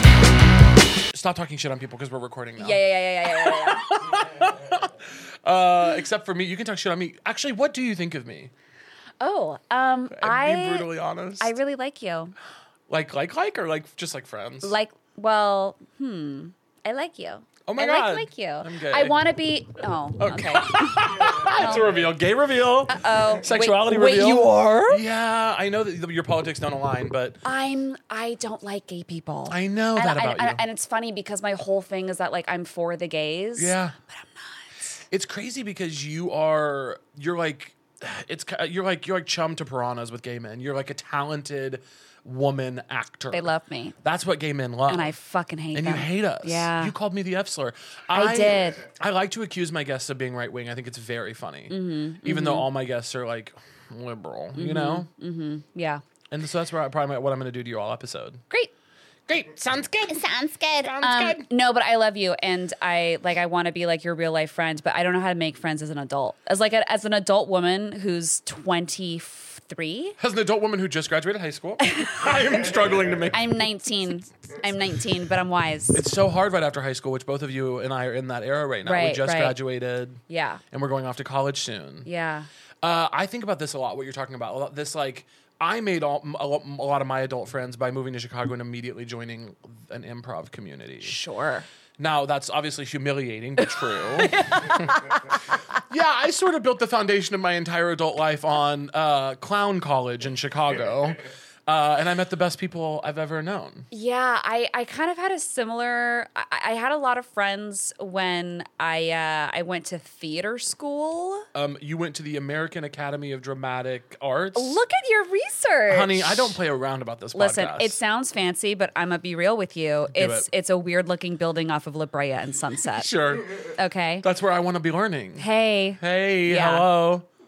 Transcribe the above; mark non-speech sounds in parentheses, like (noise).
Stop talking shit on people because we're recording now. Yeah, yeah, yeah, yeah, yeah, yeah. yeah. Uh, except for me, you can talk shit on me. Actually, what do you think of me? Oh, um, be I, brutally honest. I really like you. like, like, like, or like, just like friends. Like, well, hmm, I like you. Oh my I God. Like, like you. I'm gay. I want to be. Oh, okay. it's a reveal, gay reveal, oh, (laughs) sexuality wait, reveal. Wait, you are? Yeah, I know that your politics don't align, but I'm. I don't like gay people. I know and, that about and, you. And it's funny because my whole thing is that like I'm for the gays. Yeah. But I'm not. It's crazy because you are you're like (sighs) it's ki- you're like you're like chum to piranhas with gay men. You're like a talented woman actor. They love me. That's what gay men love. And I fucking hate And them. you hate us. Yeah. You called me the F slur. I did. I like to accuse my guests of being right wing. I think it's very funny. Mm-hmm, Even though all my guests are like liberal, you know? mm-hmm. Yeah. And so that's where I, probably what I'm going to do to you all episode. Great. Great. Sounds good. Sounds good. Sounds Um, good. Um, No, but I love you, and I like. I want to be like your real life friend, but I don't know how to make friends as an adult. As like a, as an adult woman who's twenty three. As an adult woman who just graduated high (laughs) school, I am struggling to make I'm nineteen. I'm nineteen, but I'm wise. It's so hard right after high school, which both of you and I are in that era right now. we Right, just right. graduated. Yeah. And we're going off to college soon. Yeah. Uh, I think about this a lot, what you're talking about. a lot- This, like, I made all, a lot- a lot of my adult friends by moving to Chicago and immediately joining an improv community. Sure. Now, that's obviously humiliating, but (laughs) true. yeah, I sort of built the foundation of my entire adult life on uh, clown college in Chicago. Uh, and I met the best people I've ever known. Yeah, I, I kind of had a similar. I, I had a lot of friends when I uh, I went to theater school. Um, you went to the American Academy of Dramatic Arts. Look at your research, Honey, I don't play around about this Listen, podcast. it sounds fancy, but I'm gonna be real with you. It's it. it's a weird looking building off of La Brea (laughs) and Sunset. sure. Okay. That's where I want to be learning. Hey. Hey, Yeah. hello.